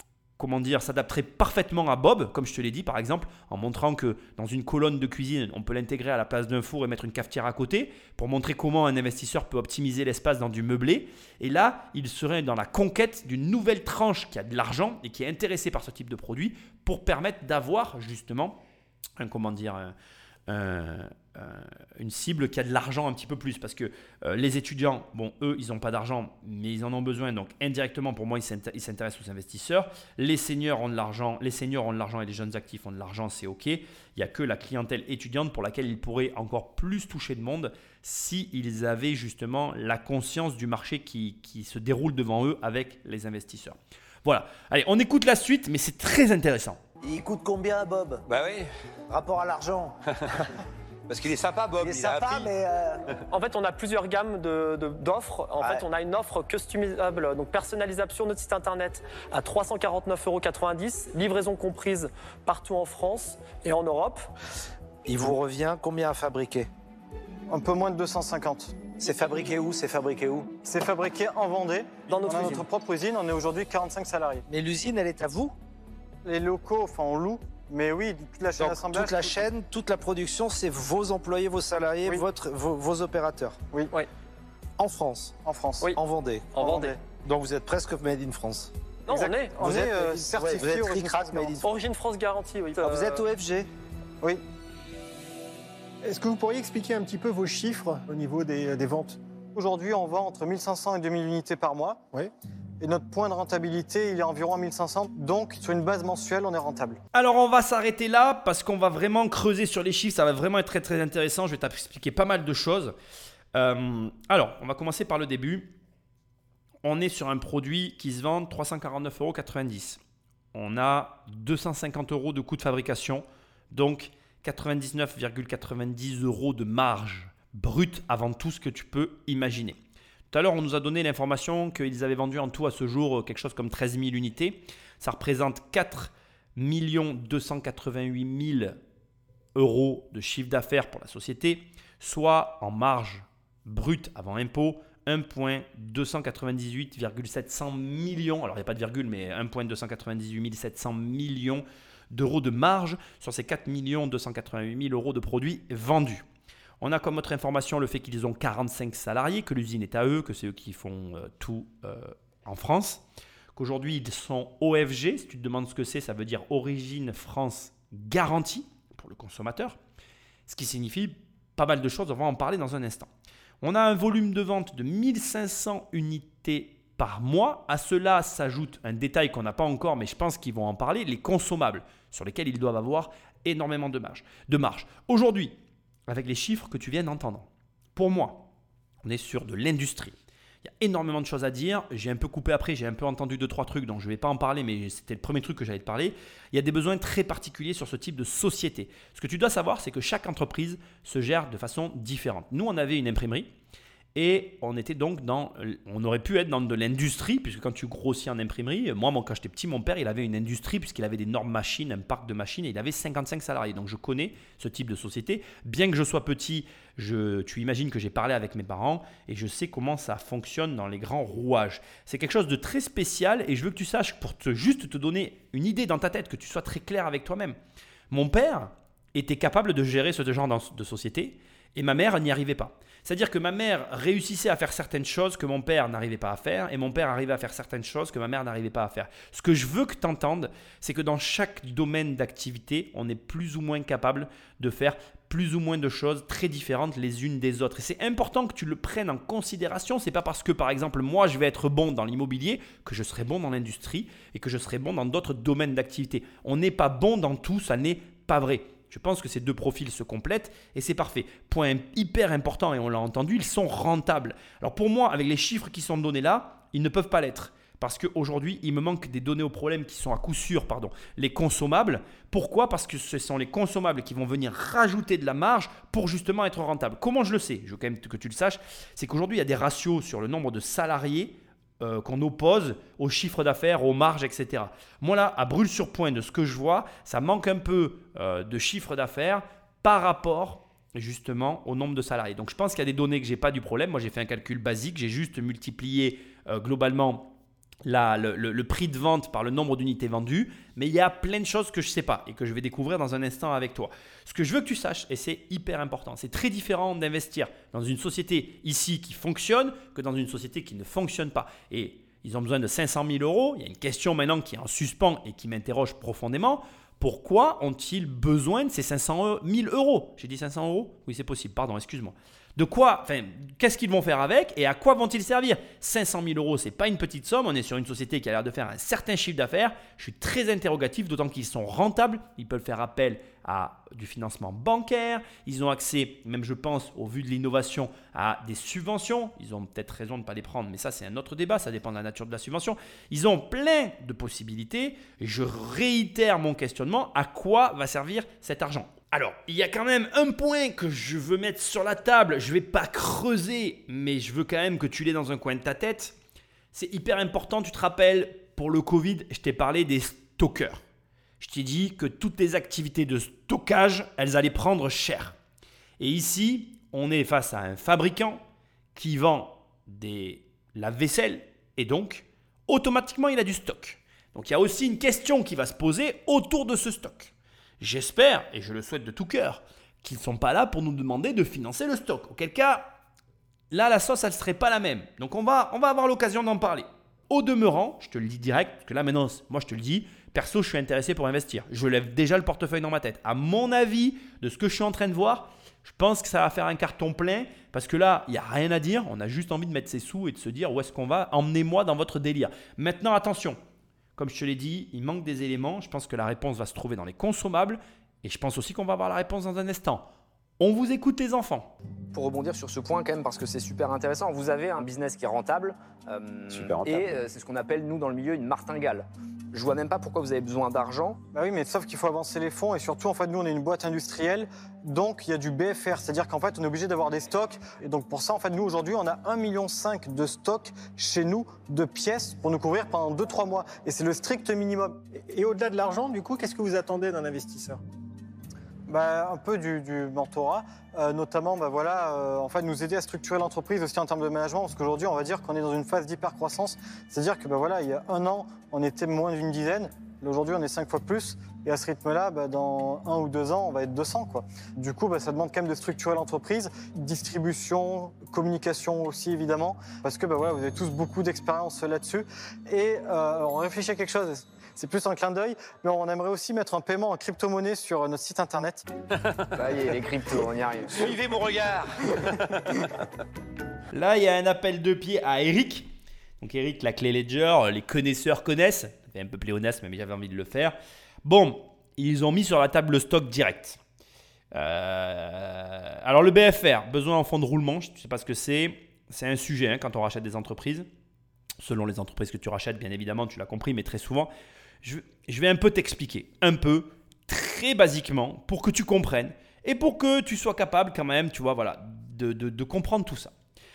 comment dire, s'adapterait parfaitement à Bob, comme je te l'ai dit par exemple, en montrant que dans une colonne de cuisine, on peut l'intégrer à la place d'un four et mettre une cafetière à côté, pour montrer comment un investisseur peut optimiser l'espace dans du meublé. Et là, il serait dans la conquête d'une nouvelle tranche qui a de l'argent et qui est intéressée par ce type de produit, pour permettre d'avoir justement un, comment dire, euh, une cible qui a de l'argent un petit peu plus. Parce que euh, les étudiants, bon, eux, ils n'ont pas d'argent, mais ils en ont besoin. Donc, indirectement, pour moi, ils s'intéressent aux investisseurs. Les seniors ont de l'argent, les seniors ont de l'argent et les jeunes actifs ont de l'argent, c'est OK. Il n'y a que la clientèle étudiante pour laquelle ils pourraient encore plus toucher de monde s'ils avaient justement la conscience du marché qui se déroule devant eux avec les investisseurs. Voilà. Allez, on écoute la suite, mais c'est très intéressant. Il coûte combien, Bob Bah oui. Rapport à l'argent Parce qu'il est sympa, Bob. Il est sympa, mais. Euh, En fait, on a plusieurs gammes de- de- d'offres. En Ouais. fait, on a une offre customisable, donc personnalisable sur notre site internet à 349,90 euros, livraison comprise partout en France et en Europe. il vous revient combien à fabriquer? Un peu moins de 250. C'est fabriqué où? C'est fabriqué où? C'est fabriqué en Vendée. Dans notre on a usine. notre propre usine. On est aujourd'hui 45 salariés. Mais l'usine, elle est à vous? Les locaux, enfin, on loue. Mais oui, toute la chaîne Donc, d'assemblage. toute la tout- chaîne, toute la production, c'est vos employés, vos salariés, Oui. votre, vos, vos opérateurs. Oui. Oui. En France, En France. Oui. en Vendée. En Vendée. Donc vous êtes presque made in France. Non, Exact. on est. On Vous est êtes euh, certifié ouais, vous êtes Origine Ricrac France made in Garantie. France. Origine France garantie, oui. Ah, vous Euh, êtes OFG Oui. Est-ce que vous pourriez expliquer un petit peu vos chiffres au niveau des, des ventes? Aujourd'hui, on vend entre 1500 et 2000 unités par mois. Oui. Et notre point de rentabilité, il est environ à 1500. Donc, sur une base mensuelle, on est rentable. Alors on va s'arrêter là parce qu'on va vraiment creuser sur les chiffres, ça va vraiment être très très intéressant, je vais t'expliquer pas mal de choses. Euh, alors, on va commencer par le début. On est sur un produit qui se vend 349,90 euros. On a 250 euros de coût de fabrication, donc 99,90 euros de marge brute avant tout ce que tu peux imaginer. Tout à l'heure, on nous a donné l'information qu'ils avaient vendu en tout à ce jour euh, quelque chose comme 13 000 unités. Ça représente 4 288 000 euros de chiffre d'affaires pour la société, soit en marge brute avant impôt 1,298,700 millions, alors il n'y a pas de virgule, mais 1,298 700 millions d'euros de marge sur ces 4 288 000 euros de produits vendus. On a comme autre information le fait qu'ils ont 45 salariés, que l'usine est à eux, que c'est eux qui font euh, tout euh, en France, qu'aujourd'hui ils sont OFG, si tu te demandes ce que c'est, ça veut dire Origine France Garantie pour le consommateur, ce qui signifie pas mal de choses, on va en parler dans un instant. On a un volume de vente de 1500 unités par mois. À cela s'ajoute un détail qu'on n'a pas encore, mais je pense qu'ils vont en parler, les consommables, sur lesquels ils doivent avoir énormément de marge. De marge. Aujourd'hui, avec les chiffres que tu viens d'entendre, pour moi, on est sur de l'industrie. Il y a énormément de choses à dire. J'ai un peu coupé après, j'ai un peu entendu deux, trois trucs, donc je ne vais pas en parler, mais c'était le premier truc que j'allais te parler. Il y a des besoins très particuliers sur ce type de société. Ce que tu dois savoir, c'est que chaque entreprise se gère de façon différente. Nous, on avait une imprimerie. Et on était donc dans, on aurait pu être dans de l'industrie, puisque quand tu grossis en imprimerie, moi, quand j'étais petit, mon père, il avait une industrie, puisqu'il avait d'énormes machines, un parc de machines, et il avait 55 salariés. Donc je connais ce type de société. Bien que je sois petit, je, tu imagines que j'ai parlé avec mes parents, et je sais comment ça fonctionne dans les grands rouages. C'est quelque chose de très spécial, et je veux que tu saches, pour te, juste te donner une idée dans ta tête, que tu sois très clair avec toi-même. Mon père était capable de gérer ce genre de société, et ma mère n'y arrivait pas. C'est-à-dire que ma mère réussissait à faire certaines choses que mon père n'arrivait pas à faire, et mon père arrivait à faire certaines choses que ma mère n'arrivait pas à faire. Ce que je veux que tu entendes, c'est que dans chaque domaine d'activité, on est plus ou moins capable de faire plus ou moins de choses très différentes les unes des autres. Et c'est important que tu le prennes en considération. C'est pas parce que, par exemple, moi, je vais être bon dans l'immobilier que je serai bon dans l'industrie et que je serai bon dans d'autres domaines d'activité. On n'est pas bon dans tout, ça n'est pas vrai. Je pense que ces deux profils se complètent et c'est parfait. Point hyper important, et on l'a entendu, ils sont rentables. Alors pour moi, avec les chiffres qui sont donnés là, ils ne peuvent pas l'être. Parce qu'aujourd'hui, il me manque des données au problème qui sont à coup sûr pardon, les consommables. Pourquoi? Parce que ce sont les consommables qui vont venir rajouter de la marge pour justement être rentables. Comment je le sais? Je veux quand même que tu le saches. C'est qu'aujourd'hui, il y a des ratios sur le nombre de salariés euh, qu'on oppose au chiffre d'affaires, aux marges, etc. Moi là, à brûle sur point de ce que je vois, ça manque un peu euh, de chiffre d'affaires par rapport justement au nombre de salariés. Donc je pense qu'il y a des données que j'ai pas du problème. Moi j'ai fait un calcul basique, j'ai juste multiplié euh, globalement le, prix de vente par le nombre d'unités vendues, mais il y a plein de choses que je ne sais pas et que je vais découvrir dans un instant avec toi. Ce que je veux que tu saches, et c'est hyper important, c'est très différent d'investir dans une société ici qui fonctionne que dans une société qui ne fonctionne pas. Et ils ont besoin de 500 000 euros. Il y a une question maintenant qui est en suspens et qui m'interroge profondément. Pourquoi ont-ils besoin de ces 500 000 euros? J'ai dit 500 euros? Oui, c'est possible, pardon, excuse-moi. De quoi, enfin, qu'est-ce qu'ils vont faire avec et à quoi vont-ils servir? 500 000 euros, c'est pas une petite somme. On est sur une société qui a l'air de faire un certain chiffre d'affaires. Je suis très interrogatif, d'autant qu'ils sont rentables. Ils peuvent faire appel à du financement bancaire. Ils ont accès, même je pense, au vu de l'innovation, à des subventions. Ils ont peut-être raison de ne pas les prendre, mais ça c'est un autre débat. Ça dépend de la nature de la subvention. Ils ont plein de possibilités. Je réitère mon questionnement à quoi va servir cet argent? Alors, il y a quand même un point que je veux mettre sur la table. Je vais pas creuser, mais je veux quand même que tu l'aies dans un coin de ta tête. C'est hyper important. Tu te rappelles, pour le Covid, je t'ai parlé des stockers. Je t'ai dit que toutes les activités de stockage, elles allaient prendre cher. Et ici, on est face à un fabricant qui vend des lave-vaisselle et donc automatiquement il a du stock. Donc il y a aussi une question qui va se poser autour de ce stock. J'espère, et je le souhaite de tout cœur, qu'ils ne sont pas là pour nous demander de financer le stock. Auquel cas, là, la sauce, elle ne serait pas la même. Donc on va, on va avoir l'occasion d'en parler. Au demeurant, je te le dis direct, parce que là maintenant, moi je te le dis, perso, je suis intéressé pour investir. Je lève déjà le portefeuille dans ma tête. À mon avis, de ce que je suis en train de voir, je pense que ça va faire un carton plein, parce que là, il n'y a rien à dire. On a juste envie de mettre ses sous et de se dire où est-ce qu'on va. Emmenez-moi dans votre délire. Maintenant, attention, comme je te l'ai dit, il manque des éléments. Je pense que la réponse va se trouver dans les consommables. Et je pense aussi qu'on va avoir la réponse dans un instant. On vous écoute les enfants. Pour rebondir sur ce point quand même, parce que c'est super intéressant, vous avez un business qui est rentable. Euh, super rentable. Et euh, c'est ce qu'on appelle, nous, dans le milieu, une martingale. Je vois même pas pourquoi vous avez besoin d'argent. Bah oui, mais sauf qu'il faut avancer les fonds et surtout, en fait, nous, on est une boîte industrielle, donc il y a du BFR, c'est-à-dire qu'en fait, on est obligé d'avoir des stocks. Et donc pour ça, en fait, nous, aujourd'hui, on a 1,5 million de stocks chez nous de pièces pour nous couvrir pendant 2-3 mois. Et c'est le strict minimum. Et au-delà de l'argent, du coup, qu'est-ce que vous attendez d'un investisseur? Bah, un peu du, mentorat, euh, notamment bah, voilà, euh, en fait, nous aider à structurer l'entreprise aussi en termes de management, parce qu'aujourd'hui, on va dire qu'on est dans une phase d'hypercroissance. C'est-à-dire que bah, voilà, il y a un an, on était moins d'une dizaine. Aujourd'hui, on est cinq fois plus. Et à ce rythme-là, dans un ou deux ans, on va être 200. Quoi. Du coup, ça demande quand même de structurer l'entreprise, distribution, communication aussi, évidemment, parce que voilà, vous avez tous beaucoup d'expérience là-dessus. Et euh, on réfléchit à quelque chose c'est plus un clin d'œil, mais on aimerait aussi mettre un paiement en crypto-monnaie sur notre site internet. Ça y est, les cryptos, on y arrive. Suivez mon regard Là, il y a un appel de pied à Eric. Donc Eric, la clé Ledger, les connaisseurs connaissent. Fait un peu pléonasme, mais j'avais envie de le faire. Bon, ils ont mis sur la table le stock direct. Euh, alors le BFR, besoin en fonds de roulement, je ne sais pas ce que c'est. C'est un sujet hein, quand on rachète des entreprises. Selon les entreprises que tu rachètes, bien évidemment, tu l'as compris, mais très souvent, je, vais un peu t'expliquer, un peu, très basiquement, pour que tu comprennes et pour que tu sois capable quand même, tu vois, voilà, de, comprendre tout ça.